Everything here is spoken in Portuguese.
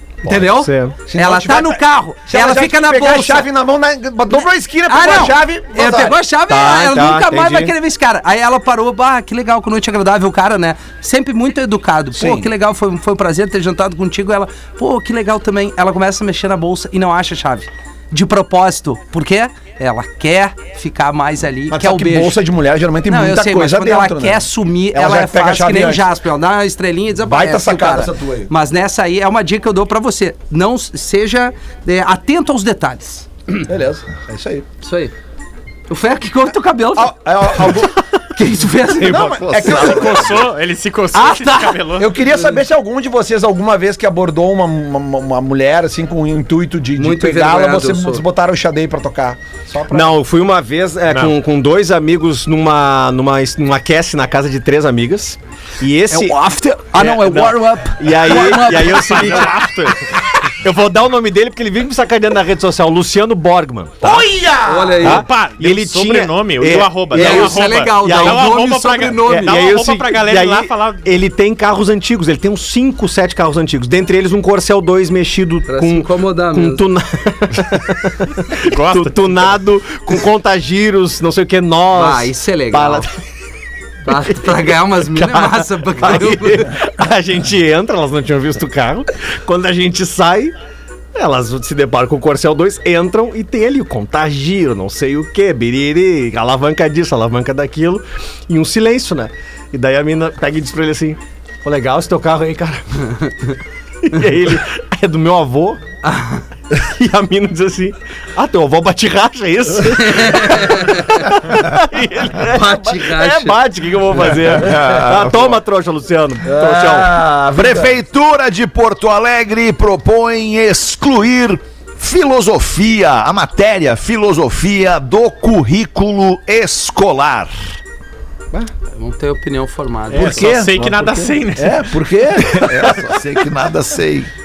Entendeu? ser. Se não, Ela te tá vai- no carro, Se ela, já fica te na pegar bolsa. a chave na mão, na, dobrou a esquina, pegou a chave. Ela vazar. Ah, É, pegou a chave, Tá, ela tá, nunca mais entendi. vai querer ver esse cara. Aí ela parou, bah, que legal, que noite agradável, o cara, né? Sempre muito educado. Pô, Sim. que legal, foi, foi um prazer ter jantado contigo. Ela, pô, que legal também. Ela começa a mexer na bolsa e não acha a chave. De propósito. Por quê? Ela quer ficar mais ali, Mas quer sabe é o que beijo. bolsa de mulher geralmente tem não, eu muita sei, mas coisa quando dentro, ela né? quer sumir, Ela ela, é já pega a faz que chave nem o antes. Jasper, ela dá uma estrelinha e desaparece. Baita sacada cara. essa tua aí. Mas nessa aí é uma dica que eu dou pra você. Não s- seja é, atento aos detalhes. Beleza, é isso aí. Isso aí. O Fer, que cor teu cabelo? Fer? É, Que isso fez? Não, mas é que eu, Coçou, ele se coçou Ah, e se tá. cabelou. eu queria saber se algum de vocês alguma vez que abordou uma, uma, uma mulher assim com o intuito de, de Muito pegá-la, envergonhado você- eu sou. vocês botaram o Xadei pra tocar. Só pra... Não, eu fui uma vez é, com, com dois amigos numa, numa, numa cast na casa de três amigas. E esse. after. Ah, não, é o warm up. E aí, Warm up. e aí é o seguinte. Eu vou dar o nome dele porque ele vive me sacaneando na rede social, Luciano Borgman. Tá? Olha aí. Tá? Opa, E ele ele tinha sobrenome, É, o arroba, é, Ah, dá o isso é arroba. legal, Dá dá o o nome e arroba pra ga- sobrenome. é, E Dá o aí eu arroba segui- pra e galera ir aí lá falar. Ele tem carros antigos, ele tem uns 5, 7 carros antigos. Dentre eles um Corcel 2 mexido Pra se com incomodar com mesmo. tuna- tu- Gosta. tunado, com contagiros, não sei o que, nós. Ah, isso é legal. Pra, pra ganhar umas minas é massa pra Aí, caramba. a gente entra, elas não tinham visto o carro. Quando a gente sai, elas se deparam com o Corcel 2, entram e tem ali o contagiro, não sei o que, biriri, alavanca disso, alavanca daquilo, e um silêncio, né? E daí a mina pega e diz pra ele assim: Pô, legal esse teu carro aí, cara. e aí ele, é do meu avô. E a mina diz assim: Ah, teu avô bate racha, é isso? E ele, "É, Bate racha." É, bate, o que, que eu vou fazer? ah, toma, trouxa, Luciano. Trouxão. Ah, Prefeitura de Porto Alegre propõe excluir filosofia, a matéria filosofia do currículo escolar. Não tenho opinião formada. É, só quê? sei que nada sei, né? É, por quê? É, só sei que nada sei.